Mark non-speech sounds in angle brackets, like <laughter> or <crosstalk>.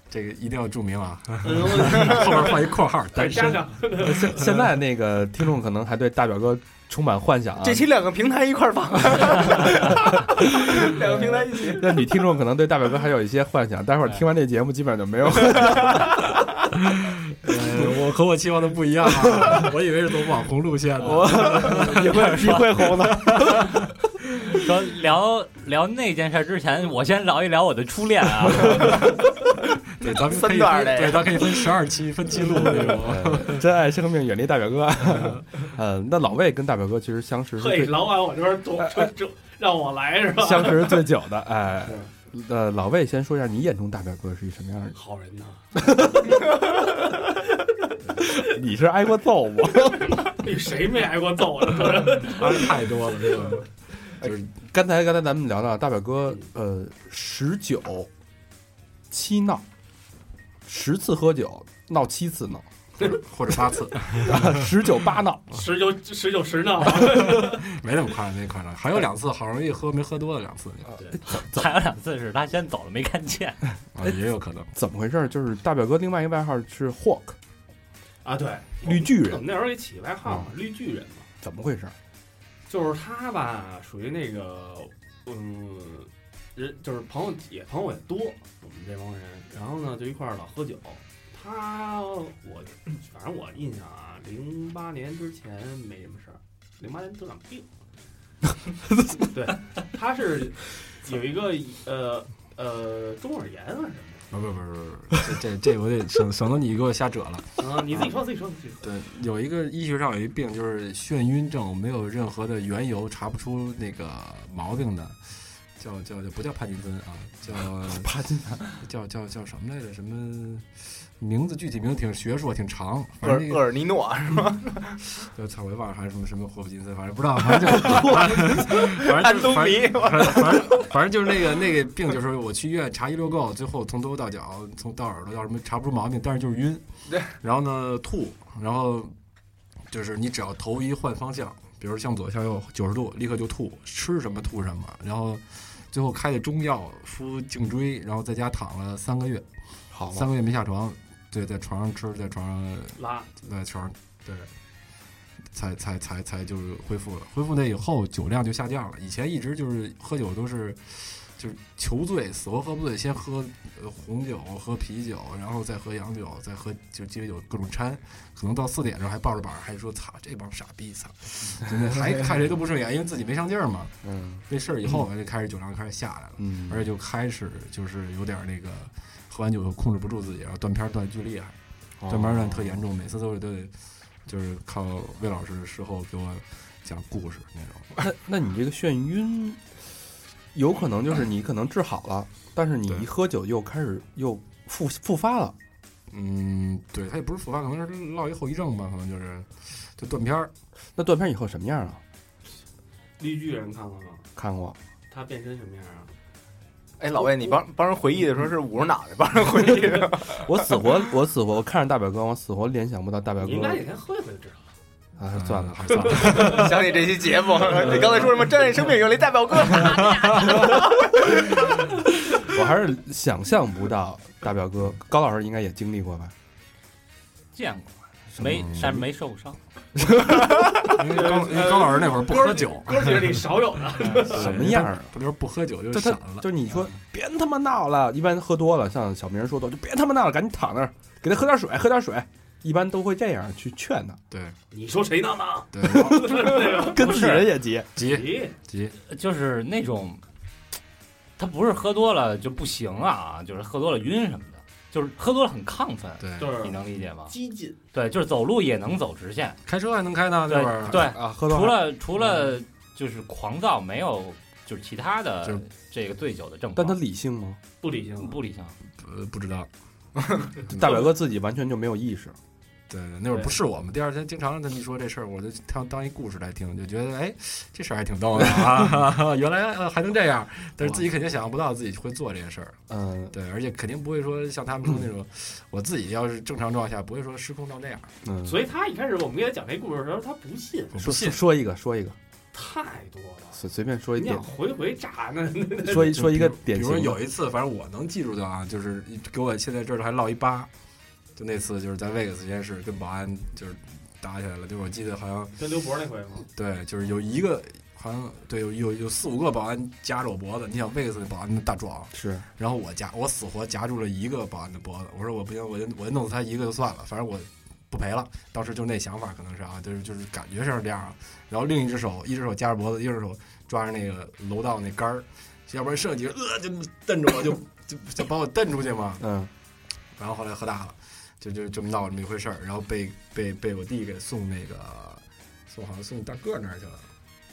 这个一定要注明 <laughs> 啊，嗯，我后边放一括号，再 <laughs> 单加身。上现 <laughs> 现在那个听众可能还对大表哥充满幻想啊。这期两个平台一块儿 <laughs> 放，两个平台一起。那女听众可能对大表哥还有一些幻想，待会儿听完这节目基本上就没有。哎呃，我和我期望的不一 <laughs> 样啊，我以为是走网红路线的。 <laughs> 你会你会红 <laughs> 的，说聊聊那件事之前，我先聊一聊我的初恋啊。对，咱们可三以段儿分的对，咱可以分十二期分记录那种。珍爱生命，远离大表哥。 <laughs> 呃，那老魏跟大表哥其实相识是 <laughs> 嘿，最老往我这边走，这这让我来是吧？相识是最久的，哎。呃，老魏先说一下，你眼中大表哥是一什么样的人？好人呐， <laughs> 你是挨过揍吗？你谁没挨过揍啊？太多了，<laughs> 这个就是 <laughs> 刚才刚才咱们聊到大表哥，呃，十九七闹，十次喝酒闹七次闹，或者或者八次， <laughs> 十九八闹，十九十九十呢？没那么夸张，没夸张，还有两次好容易喝没喝多的两次， <laughs> 还有两次是他先走了没看见，呃啊，也有可能。哎怎么回事？就是大表哥另外一个外号是 Hawk 啊，对，绿巨我人，们那时候给起外号嘛，绿巨人嘛，怎么回事？就是他吧，属于那个，嗯，人就是朋友也朋友也多，我们这帮人，然后呢就一块儿老喝酒。他我反正我印象啊，零八年之前没什么事儿，零八年得场病。对，他是有一个呃呃中耳炎啊什不不不不不，这这这我得省省得你给我瞎扯了。么的啊，你自己说自己说自己说。对，有一个医学上有一病就是眩晕症，没有任何的缘由查不出那个毛病的，叫叫叫不叫帕金森啊，叫 <laughs> 帕金叫叫叫什么来着？什么名字？具体名字挺学术，挺长，厄反尔正那厄个尔尼诺， <laughs> 呃操，我也忘了还是什么什么霍普金森，反正不知道，反正就 <laughs> 反正反安正就东反正尼，反正反正反正就是那个那个病，就是我去医院查一溜够，最后从头到脚，从到耳朵到什么查不出毛病，但是就是晕对，然后呢吐，然后就是你只要头一换方向，比如向左向右九十度，立刻就吐，吃什么吐什么，然后最后开的中药敷颈椎，然后在家躺了三个月，好三个月没下床，对，在床上吃，在床上拉在床上，对，才才才才就是恢复了。恢复那以后，酒量就下降了。以前一直就是喝酒都是就是求醉，死活喝不醉，先喝呃红酒，喝啤酒，然后再喝洋酒，再喝就鸡尾酒，各种掺。可能到四点的时候还抱着膀儿，还说：“操，这帮傻逼，操！”真的还看谁都不顺眼，因为自己没上劲儿嘛。嗯那事儿以后，完就开始酒量开始下来了，嗯而且就开始就是有点儿那个。喝完酒后控制不住自己，然后断片儿断得巨厉害，这班乱特哦严重，每次都是都得就是靠魏老师事后给我讲故事那种。那那你这个眩晕，有可能就是你可能治好了，但是你一喝酒又开始又复复发了。嗯，对他也不是复发，可能是落一后遗症吧，可能就是就断片儿。那断片以后什么样啊？绿巨人看过吗？看过，他变身什么样啊？ <laughs> 哎，老魏，你帮帮人回忆的时候是捂着脑袋帮人回忆的，我死活 <laughs> 我死活我看着大表哥，我死活联想不到大表你哥应。该也先喝一回就知道了。啊，算了，哎 <laughs> 还嗯是算 <laughs> 了。想起这期节 <laughs> 目，你刚才说什么？珍爱生命，远离大表哥。我还是想象不到大表哥。高老师应该也经历过吧？见过没，但是没受过 <laughs> 伤。因为高因为高老师那会儿不喝 <laughs> 酒，哥几个里少有的。 <laughs> 什么样啊？ <laughs> 他那会儿不喝酒就就闪他了。嗯就是你说别他妈闹了，一般喝多了，像小明说的，就别他妈闹了，赶紧躺那儿，给他喝点水，喝点水，一般都会这样去劝他，对 <laughs> 你说谁呢呢？对，啊跟自己人也急。急你急，就是那种，他不是喝多了就不行啊，就是喝多了晕什么的，就是喝多了很亢奋，对，就是你能理解吗？激进，对，就是走路也能走直线，开车还能开呢，对那会儿，嗯对，啊，喝多除了，了除了就是狂躁，没有就是其他就的是这个醉酒的症但他状，理性吗？不理性，不理性。呃，不知道，嗯大表哥自己完全就没有意识，对，那会儿不是我们。第二天经常他们一说这事儿，我就当当一故事来听，就觉得哎，这事儿还挺逗的啊，原来、呃、还能这样。但是自己肯定想象不到自己会做这些事儿，嗯，对，而且肯定不会说像他们说那 <laughs> 种，我自己要是正常状态下不会说失控到那样。嗯所以他一开始我们给他讲这故事的时候，他不信，我不说信说，说一个，说一个，太多了。随随便说一你点想，回回炸那那说一就说一个比如典比型如的，有一次，反正我能记住的啊，就是给我现在这儿还落一疤，就那次就是在魏克实验室跟保安就是打起来了，就是我记得好像跟刘博那回吗？对，就是有一个好像对有有有四五个保安夹着我脖子，你想 Vex 那保安那大壮，是然后我夹我死活夹住了一个保安的脖子，我说我不行，我就我就弄死他一个就算了，反正我不赔了。当时就那想法可能是啊，就是就是感觉上是这样啊。然后另一只手一只手夹着脖子，一只手抓着那个楼道那杆儿，要不然剩几个呃就瞪着我就就就把我瞪出去嘛。 <laughs> 嗯，然后后来喝大了，就就就闹了这么一回事儿，然后被被被我弟给送那个送好像送大个儿那儿去了，